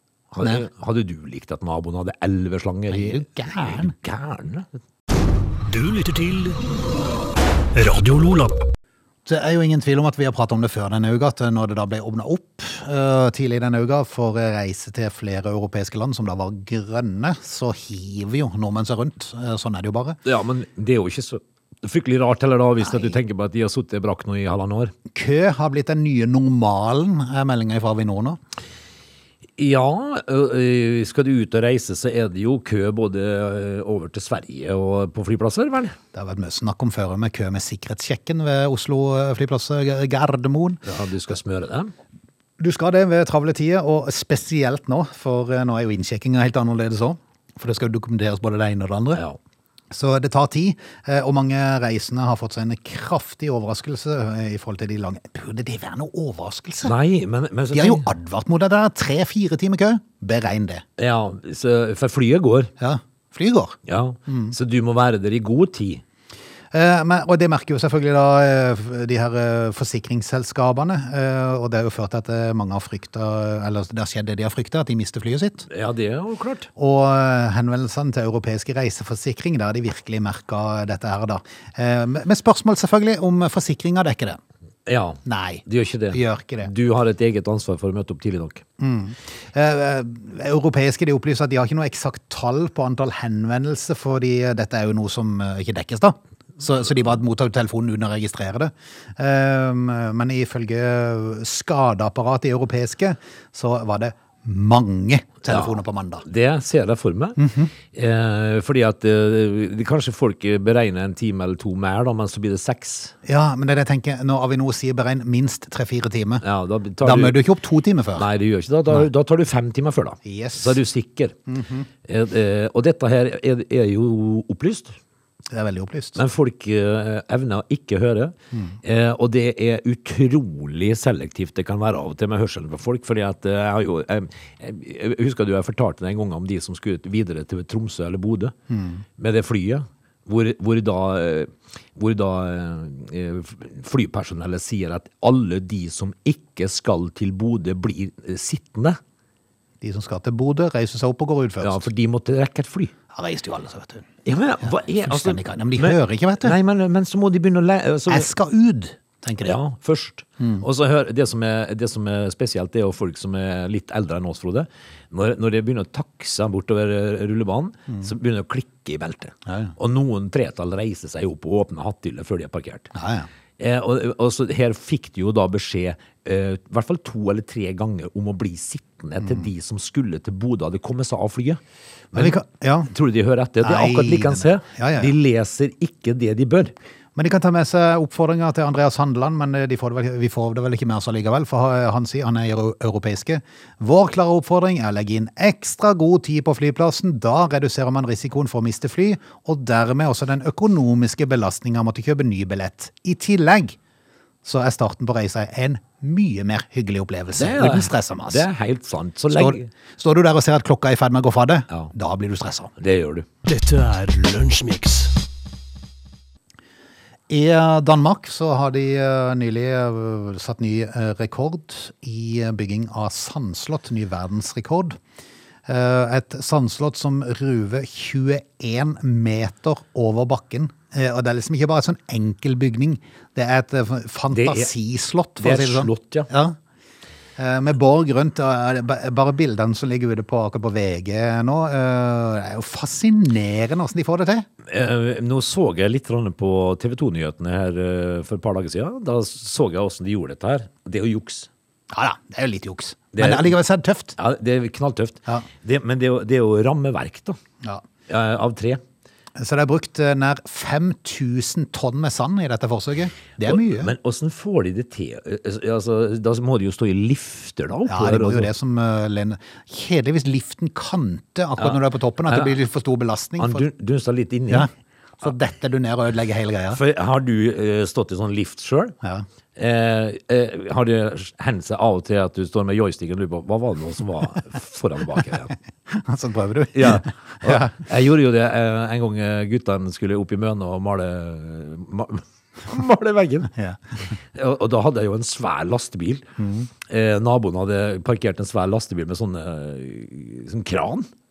Hadde, hadde du likt at naboen hadde elleve slanger? i- Er du gæren? Er du gæren? Du lytter til Radio Lola. Det er jo ingen tvil om at vi har pratet om det før denne uka, at når det da ble åpna opp eh, tidlig denne uka for reise til flere europeiske land som da var grønne, så hiver jo nordmenn seg rundt. Eh, sånn er det jo bare. Ja, men det er jo ikke så fryktelig rart heller da, hvis at du tenker på at de har sittet brakk nå i halvannet år. Kø har blitt den nye normalen, er meldinga fra Avinor nå. Ja, ø, ø, skal du ut og reise, så er det jo kø både ø, over til Sverige og på flyplasser, vel? Det har vært mye snakk om før med kø med sikkerhetssjekken ved Oslo eh, flyplass eh, Gardermoen. Ja, du skal smøre dem. Du skal det ved travle tider, og spesielt nå, for eh, nå er jo innsjekkinga helt annerledes òg. For det skal jo dokumenteres både det ene og det andre. Ja. Så det tar tid, eh, og mange reisende har fått seg en kraftig overraskelse eh, i forhold til de lange. Burde det være noe overraskelse? Nei, men, men så De har jo tenk- advart mot det der. Tre-fire timer kø. Beregn det. Ja, så, for flyet går. Ja, flyet går. Ja, så du må være der i god tid. Eh, Men, og det merker jo selvfølgelig da eh, f- de her eh, forsikringsselskapene. eh, Og det har jo ført til at eh, mange har frykta, eller det har skjedd det de har frykta, at de mister flyet sitt. Ja, det er jo klart. Og eh, henvendelsene til europeiske reiseforsikring, der har de virkelig merka dette her, da. Eh, Med med spørsmål selvfølgelig om forsikringa dekker det. Ja, Nei. det gjør ikke det. Det gjør ikke det. Du har et eget ansvar for å møte opp tidlig nok. Eh, eh, europeiske de opplyser at de har ikke noe eksakt tall på antall henvendelser, fordi eh, dette er jo noe som eh, ikke dekkes, da. Så, så de bare mottar telefonen uten å registrere det. Um, men ifølge skadeapparatet i europeiske, så var det mange telefoner på mandag. Det ser jeg for meg. Mhm. eh, fordi at eh, det- kanskje folk beregner en time eller to mer, da, men så blir det seks. Ja, men det er det jeg tenker, når Avinor sier beregn minst tre-fire timer, Ja, da, tar da møter du ikke opp to timer før. Nei, det gjør ikke det. Da, da tar du fem timer før, da. Yes. Mhm. Så er du sikker. eh, eh, og dette her er, er jo opplyst, Det er veldig opplyst. men folk eh, evner å ikke høre. Eh, og det er utrolig selektivt det kan være av og til med hørselen på folk. fordi at eh, jeg har jo, jeg, jeg, jeg husker du jeg fortalte deg en gang om de som skulle ut videre til Tromsø eller Bodø med det flyet. Hvor, hvor da, eh, hvor da eh, flypersonellet sier at alle de som ikke skal til Bodø, blir eh, sittende. De som skal til Bodø, reiser seg opp og går ut Ja, først. for de måtte rekke et fly. Ja, reiste jo alle seg, vet du. Ja, men, hva er, altså, fullstendig kan- Ja, men de hører ikke, vet du. Nei, men, men så må de begynne å lære Jeg skal ut, tenker de. Ja, først. Mm. Og så hør, det som, er, det som er spesielt, det er jo folk som er litt eldre enn oss, Frode. Når, når de begynner å takse bortover eh, rullebanen, så begynner de å klikke i beltet. Mm. Ja, ja. Og noen tretall reiser seg opp og åpner hatthyller før de er parkert. Ja, ja. Eh, og, og så her fikk de jo da beskjed eh, i hvert fall to eller tre ganger om å bli sittende til de som skulle til Bodø hadde kommet seg av flyet. Mm. Men vi kan, ja. Tror du de hører etter? Det er Nei, akkurat likeens her. nei, nei. Ja, ja, ja. De leser ikke det de bør. Men de kan ta med seg oppfordringer til Andreas Handeland, men eh, de får det vel, vi får det vel ikke med oss allikevel, for han sier han er euro- europeiske. Vår klare oppfordring er å legge inn ekstra god tid på flyplassen. Da reduserer man risikoen for å miste fly, og dermed også den økonomiske belastningen av å måtte kjøpe ny billett. I tillegg så er starten på reisa en mye mer hyggelig opplevelse, uten stress og mas. det er helt sant. Så Står, lenge står du der og ser at klokka er i ferd med å gå fra deg, Ja. da blir du stressa. Det gjør du. Dette er Lunsjmix. I eh, Danmark så har de eh, nylig eh, satt ny eh, rekord i eh, bygging av sandslott. Ny verdensrekord. Eh, Et sandslott som ruver 21 meter over bakken. Eh, Og det er liksom ikke bare en sånn enkel bygning. Det er et eh, fantasislott, for å det er si det sånn. slott, ja. Eh, Med borg rundt. og er det ba- Bare bildene som ligger ute på akkurat på VG nå. eh, Det er jo fascinerende åssen de får det til. Eh, Nå så jeg litt grann på TV 2-nyhetene her eh, for et par dager siden. Da så jeg hvordan de gjorde dette her. Det er jo juks. Ja da, det er jo litt juks. Det Men er- allikevel så er det tøft. Ja, det er knalltøft. Ja. Det, men det er, jo, det er jo rammeverk, da. Ja. eh, Av tre. Så det er brukt eh, nær 5000 tonn med sand i dette forsøket. Det er Og- mye. Men åssen får de det til? Eh, Altså, da må de jo stå i lifter, da? altså. Ja, det var jo det som eh, Lene Kjedelig hvis liften kanter akkurat Ja. når du er på toppen, at det Ja. blir litt for stor belastning. Han For, dun- dunsta litt inni. ja. for dette du ned og ødelegger hele greia. For har du eh, stått i sånn lift sjøl? Ja. Eh, eh, har det hendt seg av og til at du står med joysticken og lurer på hva var det nå som var foran og bak her? igjen? Så prøver du. Ja. Og Jeg gjorde jo det eh, en gang eh, guttene skulle opp i Møne og male, ma, male veggen. Ja. Og, og da hadde jeg jo en svær lastebil. Eh, naboen hadde parkert en svær lastebil med sånne, eh, sånn kran.